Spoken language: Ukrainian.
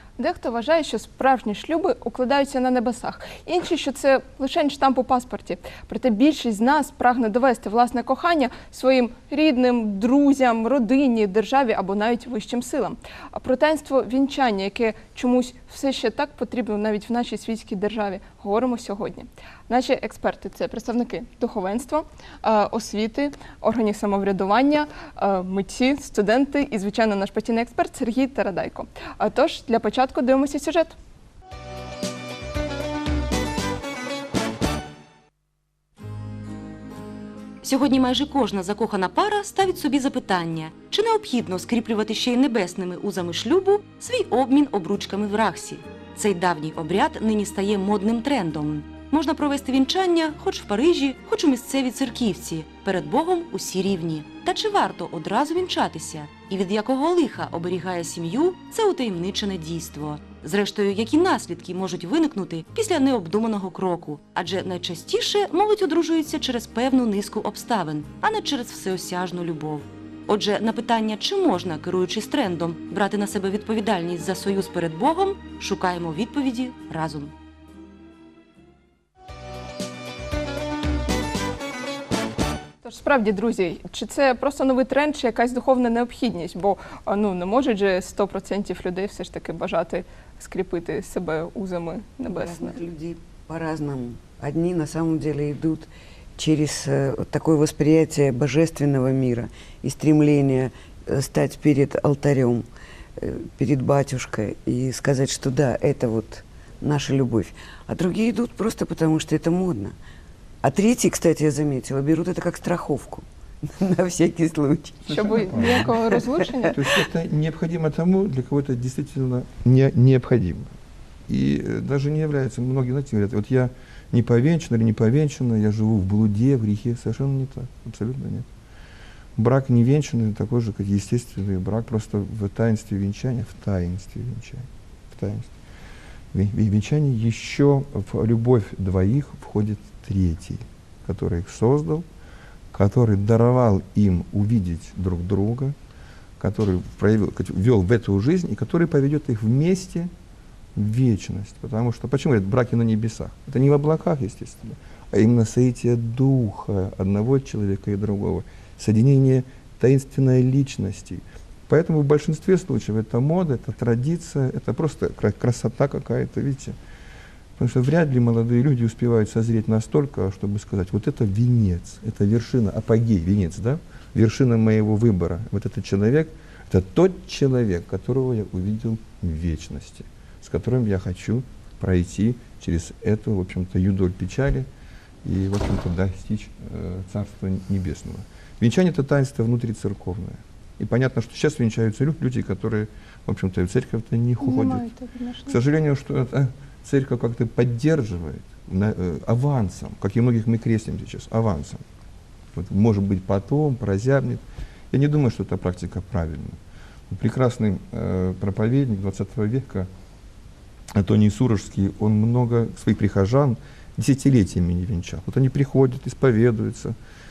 Дехто вважає, що справжні шлюби укладаються на небесах, інші, що це лише штамп у паспорті. Проте більшість з нас прагне довести власне кохання своїм рідним, друзям, родині, державі або навіть вищим силам. А про таїнство вінчання, яке чомусь все ще так потрібно навіть в нашій світській державі, говоримо сьогодні. Наші експерти це представники духовенства, е, освіти, органів самоврядування, е, митці, студенти і, звичайно, наш постійний експерт Сергій Тарадайко. Тож для початку дивимося сюжет. Сьогодні майже кожна закохана пара ставить собі запитання, чи необхідно скріплювати ще й небесними узами шлюбу свій обмін обручками в рахсі. Цей давній обряд нині стає модним трендом. Можна провести вінчання хоч в Парижі, хоч у місцевій церківці. Перед Богом усі рівні. Та чи варто одразу вінчатися? І від якого лиха оберігає сім'ю це утаємничене дійство. Зрештою, які наслідки можуть виникнути після необдуманого кроку? Адже найчастіше молодь одружується через певну низку обставин, а не через всеосяжну любов. Отже, на питання, чи можна, керуючись трендом, брати на себе відповідальність за союз перед Богом, шукаємо відповіді разом. Тож справді, друзі, чи це просто новий тренд, чи якась духовна необхідність? Бо ну не можуть же 100% людей все ж таки бажати скріпити себе узами небесними. Людей по-разному. Одни на самом деле идут через э, такое восприятие божественного мира и стремление э, стать перед алтарем, э, перед батюшкой и сказать, что да, это вот наша любовь. А другие идут просто потому, что это модно. А третьи, кстати, я заметила, берут это как страховку на всякий случай. Щоб ніякого розлучення. То есть это необходимо тому, для кого это действительно не, необходимо. И даже не является, многие, знаете, говорят, вот я не повенчан или не повенчана, я живу в блуде, в грехе. Совершенно не так, абсолютно нет. Брак не венчанный такой же, как естественный брак, просто в таинстве венчания, в таинстве венчания, в таинстве. Ве- ве- Венчание еще в любовь двоих входит третий, который их создал, который даровал им увидеть друг друга, который проявил, ввел в эту жизнь и который поведет их вместе вечность. Потому что, почему говорят, браки на небесах? Это не в облаках, естественно, а именно соитие духа одного человека и другого, соединение таинственной личности. Поэтому в большинстве случаев это мода, это традиция, это просто кра- красота какая-то, видите. Потому что вряд ли молодые люди успевают созреть настолько, чтобы сказать, вот это венец, это вершина, апогей, венец, да? Вершина моего выбора. Вот этот человек, это тот человек, которого я увидел в вечности, с которым я хочу пройти через эту, в общем-то, юдоль печали и, в общем-то, достичь э, Царства Небесного. Венчание – это таинство внутрицерковное. И понятно, что сейчас венчаются лю- люди, которые, в общем-то, в церковь-то не ходят. мають відношення. К сожалению, что это церковь как-то поддерживает на- э, авансом, как и многих мы крестим сейчас, авансом. Вот, может быть, потом прозябнет. Я не думаю, что эта практика правильная. Прекрасный э, проповедник 20 века Антоний Сурожский, он много своих прихожан десятилетиями не венчал. Вот они приходят, исповедуются,